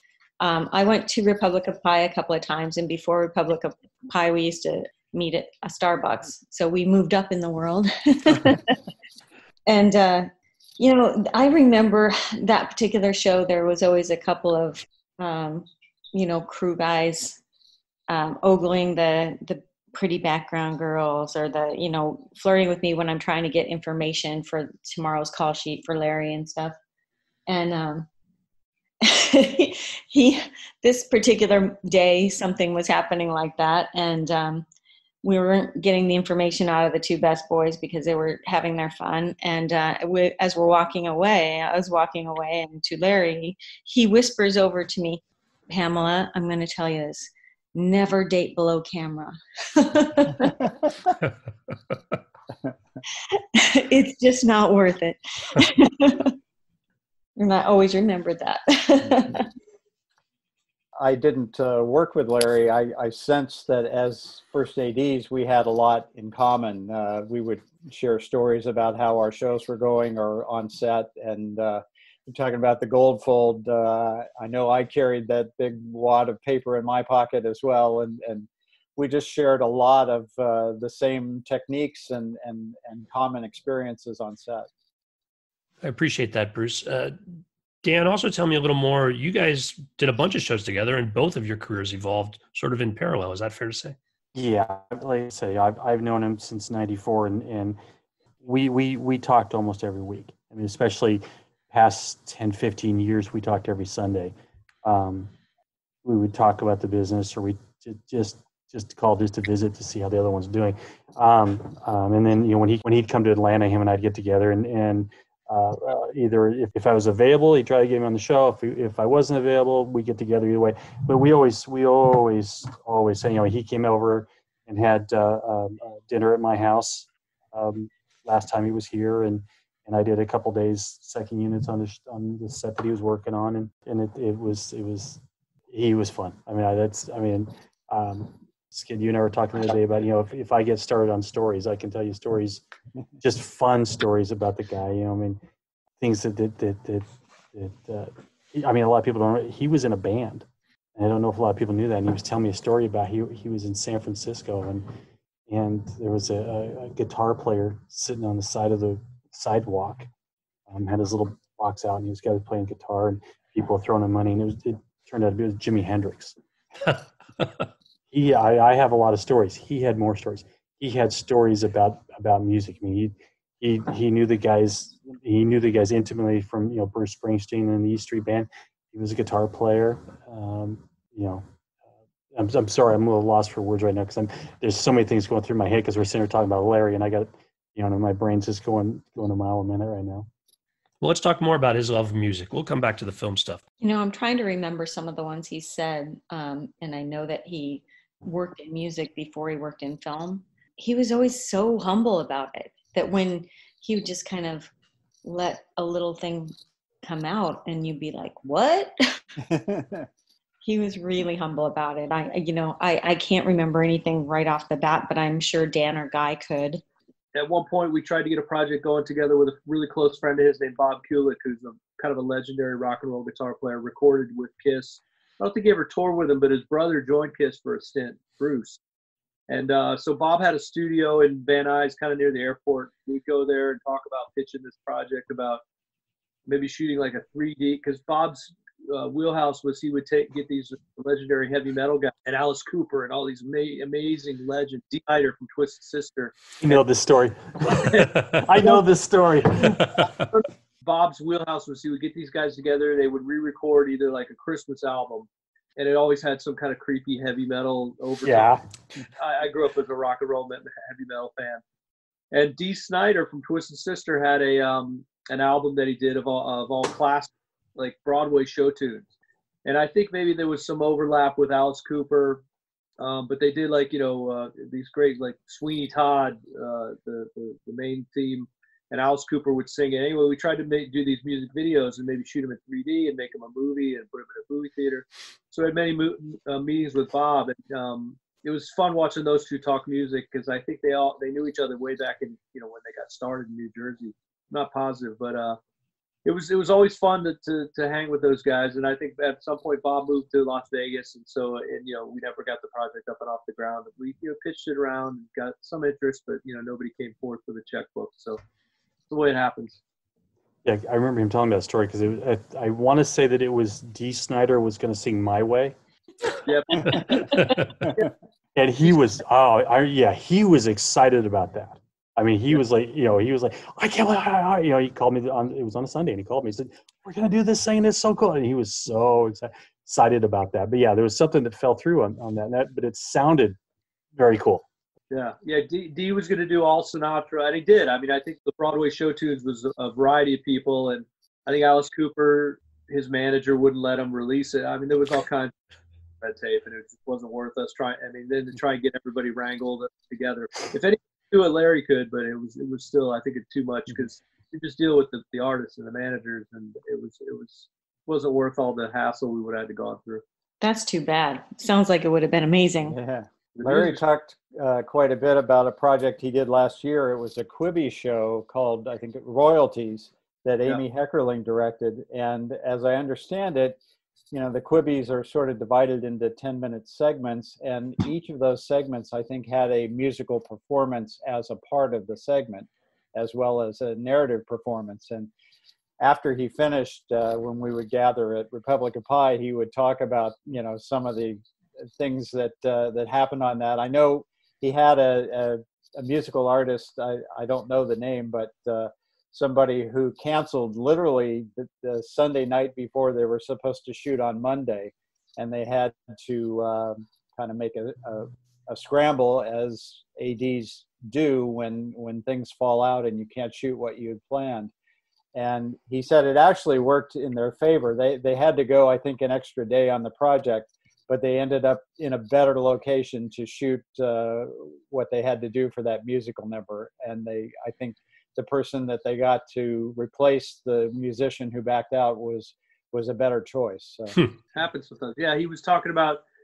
Um, I went to Republic of Pie a couple of times, and before Republic of Pie, we used to meet at a Starbucks. So we moved up in the world. and uh, you know, I remember that particular show. There was always a couple of, um, you know, crew guys um, ogling the the pretty background girls, or the you know, flirting with me when I'm trying to get information for tomorrow's call sheet for Larry and stuff. And um, he, this particular day, something was happening like that, and um, we weren't getting the information out of the two best boys because they were having their fun. And uh, we, as we're walking away, I was walking away, and to Larry, he whispers over to me, Pamela, I'm going to tell you this never date below camera. it's just not worth it. And I always remember that. I didn't uh, work with Larry. I, I sensed that as first ADs, we had a lot in common. Uh, we would share stories about how our shows were going or on set. And uh, talking about the gold fold. Uh, I know I carried that big wad of paper in my pocket as well. And, and we just shared a lot of uh, the same techniques and, and, and common experiences on set. I appreciate that, Bruce. Uh, Dan, also tell me a little more. You guys did a bunch of shows together, and both of your careers evolved sort of in parallel. Is that fair to say? Yeah, like I say, I've I've known him since '94, and and we we we talked almost every week. I mean, especially past 10, 15 years, we talked every Sunday. Um, we would talk about the business, or we just just call just to visit to see how the other one's doing. Um, um, and then you know when he when he'd come to Atlanta, him and I'd get together and and uh, uh, either if, if I was available, he'd try to get me on the show. If, if I wasn't available, we get together either way. But we always, we always, always say, you know, he came over and had uh, um, uh, dinner at my house um, last time he was here, and and I did a couple days second units on the on the set that he was working on, and and it, it was it was he was fun. I mean, I, that's I mean. Um, Skid, you and I were talking the other day about, you know, if, if I get started on stories, I can tell you stories, just fun stories about the guy, you know, I mean, things that, that, that, that, that uh, I mean, a lot of people don't, know- he was in a band. And I don't know if a lot of people knew that. And he was telling me a story about, he, he was in San Francisco and, and there was a, a, guitar player sitting on the side of the sidewalk, um, had his little box out and he was guy playing guitar and people throwing him money. And it was, it turned out to be it was Jimi Hendrix he I, I have a lot of stories he had more stories he had stories about about music i mean he he he knew the guys he knew the guys intimately from you know bruce springsteen and the e street band he was a guitar player um, you know I'm, I'm sorry, I'm a little lost for words right now because I'm there's so many things going through my head because we're sitting here talking about Larry, and I got you know my brain's just going going a mile a minute right now. Well, let's talk more about his love of music. We'll come back to the film stuff. You know, I'm trying to remember some of the ones he said, um, and I know that he worked in music before he worked in film. He was always so humble about it that when he would just kind of let a little thing come out, and you'd be like, "What?" he was really humble about it. I, you know, I, I can't remember anything right off the bat, but I'm sure Dan or Guy could at one point we tried to get a project going together with a really close friend of his named Bob Kulick, who's a kind of a legendary rock and roll guitar player, recorded with Kiss. I don't think he ever toured with him, but his brother joined Kiss for a stint, Bruce. And uh, so Bob had a studio in Van Nuys, kind of near the airport. We'd go there and talk about pitching this project about maybe shooting like a 3D, because Bob's uh, wheelhouse was he would take get these legendary heavy metal guys and Alice Cooper and all these ama- amazing legends. Dee Snider from Twisted Sister. You know this story. I know this story. Bob's wheelhouse was he would get these guys together. They would re-record either like a Christmas album, and it always had some kind of creepy heavy metal over. Yeah. I, I, grew up as a rock and roll heavy metal fan, and Dee Snider from Twisted Sister had a um, an album that he did of all of all classic like Broadway show tunes. And I think maybe there was some overlap with Alice Cooper, um, but they did like you know uh, these great like Sweeney Todd, uh, the, the, the main theme, and Alice Cooper would sing it. Anyway, we tried to make, do these music videos and maybe shoot them in 3D and make them a movie and put them in a movie theater. So I had many mo- uh, meetings with Bob, and um, it was fun watching those two talk music because I think they all they knew each other way back in you know when they got started in New Jersey. I'm not positive, but uh, it was it was always fun to, to, to hang with those guys. And I think at some point Bob moved to Las Vegas, and so and you know we never got the project up and off the ground. We you know pitched it around, and got some interest, but you know nobody came forth for the checkbook. So the way it happens. Yeah, I remember him telling me that story because I, I want to say that it was Dee Snider was going to sing "My Way." Yep. and he was oh I, yeah he was excited about that I mean, he was like, you know, he was like, I can't believe, you know, he called me on, it was on a Sunday and he called me, he said, we're going to do this thing. It's so cool. And he was so excited about that. But yeah, there was something that fell through on, on that, that but it sounded very cool. Yeah. Yeah. Dee, Dee was going to do all Sinatra and he did. I mean, I think the Broadway show tunes was a variety of people. And I think Alice Cooper, his manager wouldn't let him release it. I mean, there was all kinds of red tape and it just wasn't worth us trying. I mean, then to try and get everybody wrangled together. If any do what Larry could, but it was it was still I think it too much because you just deal with the, the artists and the managers, and it was it was wasn't worth all the hassle we would have had to go through. That's too bad. Sounds like it would have been amazing. Yeah. Larry talked uh, quite a bit about a project he did last year. It was a Quibi show called, I think, Royalties that Amy yeah. Heckerling directed. And as I understand it, you know the Quibis are sort of divided into 10 minute segments and each of those segments i think had a musical performance as a part of the segment as well as a narrative performance and after he finished uh, when we would gather at republic of pie he would talk about you know some of the things that uh, that happened on that i know he had a, a, a musical artist I, I don't know the name but uh, somebody who canceled literally the, the, Sunday night before they were supposed to shoot on Monday, and they had to um, kind of make a, a, a, scramble as ads do when when things fall out and you can't shoot what you had planned. And he said it actually worked in their favor. They they had to go, I think, an extra day on the project, but they ended up in a better location to shoot uh, what they had to do for that musical number. And they, I think the person that they got to replace the musician who backed out was was a better choice. So. Hmm. Happens with us. Yeah, he was talking about